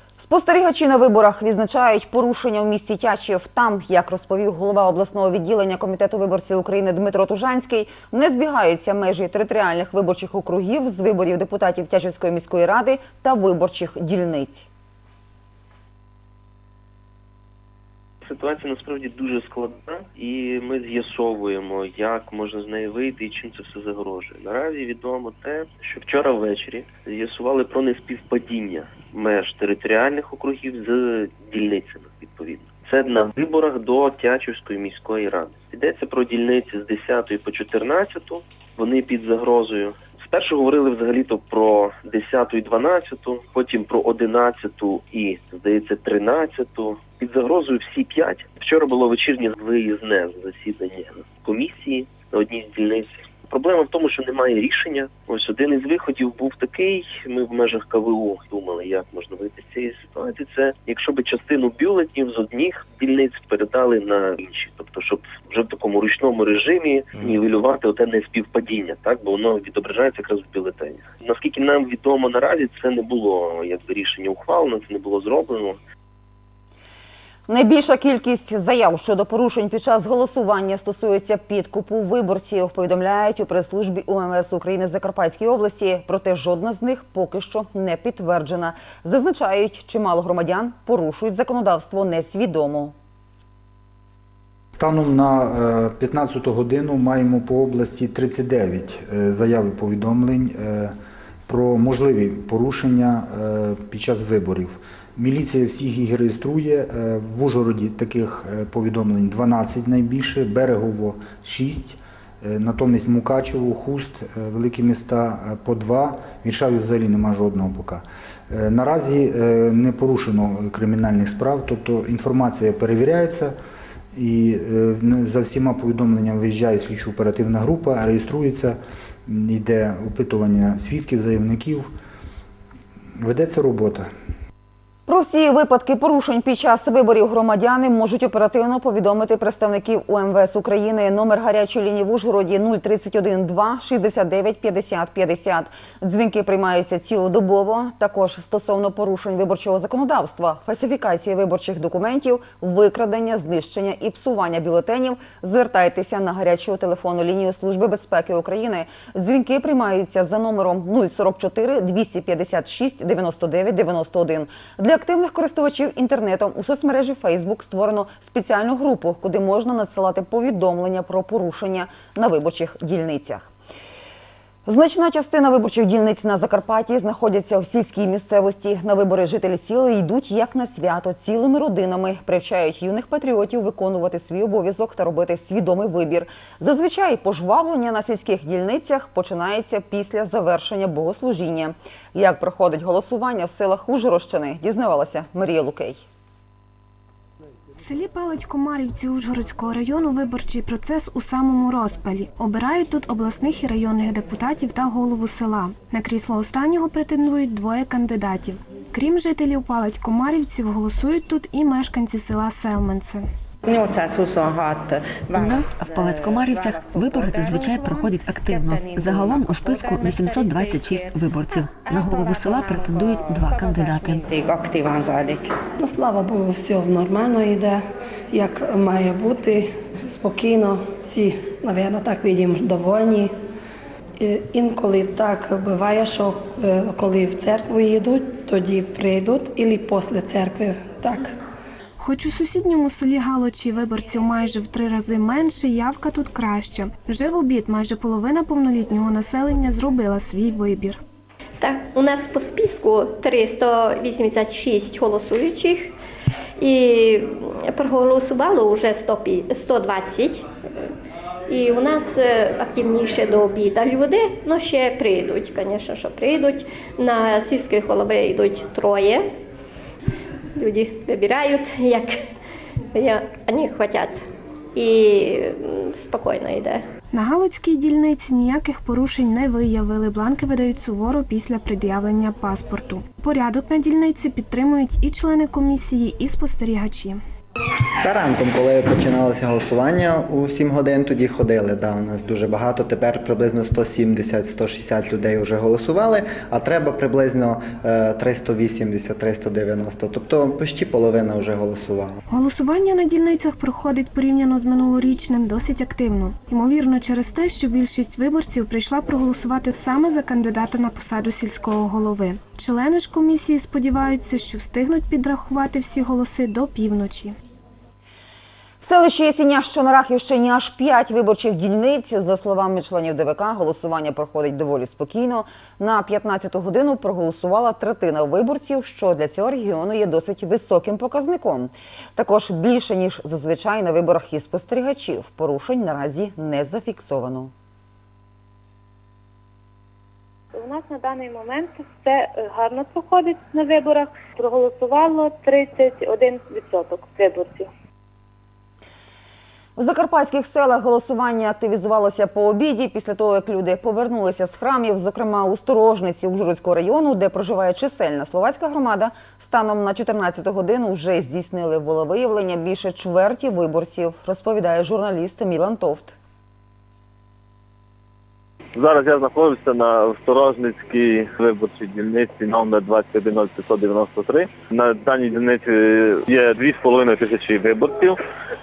Спостерігачі на виборах відзначають порушення в місті Тячів. Там, як розповів голова обласного відділення комітету виборців України Дмитро Тужанський, не збігаються межі територіальних виборчих округів з виборів депутатів Тячівської міської ради та виборчих дільниць. Ситуація насправді дуже складна, і ми з'ясовуємо, як можна з неї вийти і чим це все загрожує. Наразі відомо те, що вчора ввечері з'ясували про неспівпадіння меж територіальних округів з дільницями відповідно. Це на виборах до Тячівської міської ради. Йдеться про дільниці з 10 по 14, вони під загрозою. Спершу говорили взагалі-то про 10 і 12, потім про 11 і, здається, 13. Під загрозою всі п'ять. Вчора було вечірнє виїзне засідання комісії на одній з дільниць. Проблема в тому, що немає рішення. Ось один із виходів був такий. Ми в межах КВУ думали, як можна вийти з цієї ситуації. Це якщо би частину бюлетнів з одних дільниць передали на інші, тобто, щоб вже в такому ручному режимі нівелювати оте неспівпадіння, так бо воно відображається якраз в бюлетенях. Наскільки нам відомо наразі, це не було якби рішення ухвалено, це не було зроблено. Найбільша кількість заяв щодо порушень під час голосування стосується підкупу виборців. Повідомляють у прес-службі УМС України в Закарпатській області. Проте жодна з них поки що не підтверджена. Зазначають, чимало громадян порушують законодавство несвідомо. Станом на е, 15 годину маємо по області 39 е, заяв і повідомлень е, про можливі порушення е, під час виборів. Міліція всіх їх реєструє. Е, В Ужгороді таких е, повідомлень 12 найбільше, Берегово 6, е, натомість Мукачево, Хуст, великі міста по 2, в Віршаві взагалі нема жодного поки. Наразі не порушено кримінальних справ, тобто інформація перевіряється. І за всіма повідомленнями виїжджає слідчо-оперативна група, реєструється, йде опитування свідків, заявників. Ведеться робота. Про всі випадки порушень під час виборів громадяни можуть оперативно повідомити представників УМВС України. Номер гарячої лінії в Ужгороді 031 2 69 50 50. Дзвінки приймаються цілодобово. Також стосовно порушень виборчого законодавства, фальсифікації виборчих документів, викрадення, знищення і псування бюлетенів. Звертайтеся на гарячу телефонну лінію Служби безпеки України. Дзвінки приймаються за номером 044 256 99 91. Для активних користувачів інтернетом у соцмережі Facebook створено спеціальну групу, куди можна надсилати повідомлення про порушення на виборчих дільницях. Значна частина виборчих дільниць на Закарпатті знаходяться в сільській місцевості. На вибори жителі сіл йдуть як на свято цілими родинами, привчають юних патріотів виконувати свій обов'язок та робити свідомий вибір. Зазвичай пожвавлення на сільських дільницях починається після завершення богослужіння. Як проходить голосування в селах Ужгородщини, дізнавалася Марія Лукей. В селі Палець-Комарівці Ужгородського району виборчий процес у самому розпалі. Обирають тут обласних і районних депутатів та голову села. На крісло останнього претендують двоє кандидатів. Крім жителів Палець-Комарівців, голосують тут і мешканці села Селменце. 826 У нас в Палацькомарівцях вибори зазвичай проходять активно. Загалом у списку 826 виборців. На голову села претендують два кандидати. Ну, слава Богу, все нормально йде, як має бути, спокійно. Всі, напевно, так видимо, довольні. Інколи так буває, що е, коли в церкву їдуть, тоді прийдуть, і після церкви так. Хоч у сусідньому селі Галочі виборців майже в три рази менше, явка тут краща. Вже в обід майже половина повнолітнього населення зробила свій вибір. Так, у нас по списку 386 голосуючих і проголосувало вже 100 пі- 120. І у нас е, активніше до обіда люди, ну ще прийдуть, звісно, що прийдуть. На сільські голови йдуть троє. Люди выбирают, як, як вони хочуть. І спокійно йде. На Галицькій дільниці ніяких порушень не виявили. Бланки видають суворо після пред'явлення паспорту. Порядок на дільниці підтримують і члени комісії, і спостерігачі. Та ранком, коли починалося голосування у 7 годин, тоді ходили. Да, у нас дуже багато. Тепер приблизно 170-160 людей вже голосували, а треба приблизно е, 380-390. Тобто почти половина вже голосувала. Голосування на дільницях проходить порівняно з минулорічним досить активно. Ймовірно, через те, що більшість виборців прийшла проголосувати саме за кандидата на посаду сільського голови. Члени ж комісії сподіваються, що встигнуть підрахувати всі голоси до півночі. Селищі Ясіня, що на Рахівщині, аж п'ять виборчих дільниць. За словами членів ДВК, голосування проходить доволі спокійно. На 15-ту годину проголосувала третина виборців, що для цього регіону є досить високим показником. Також більше ніж зазвичай на виборах і спостерігачів. Порушень наразі не зафіксовано. У нас на даний момент все е, гарно проходить на виборах. Проголосувало 31% виборців. У закарпатських селах голосування активізувалося по обіді після того, як люди повернулися з храмів, зокрема у Сторожниці Ужгородського району, де проживає чисельна словацька громада. Станом на 14 годину вже здійснили волевиявлення більше чверті виборців, розповідає журналіст Мілан Товт. Зараз я знаходжуся на Сторожницькій виборчій дільниці номер 21593. На даній дільниці є 2,5 тисячі виборців.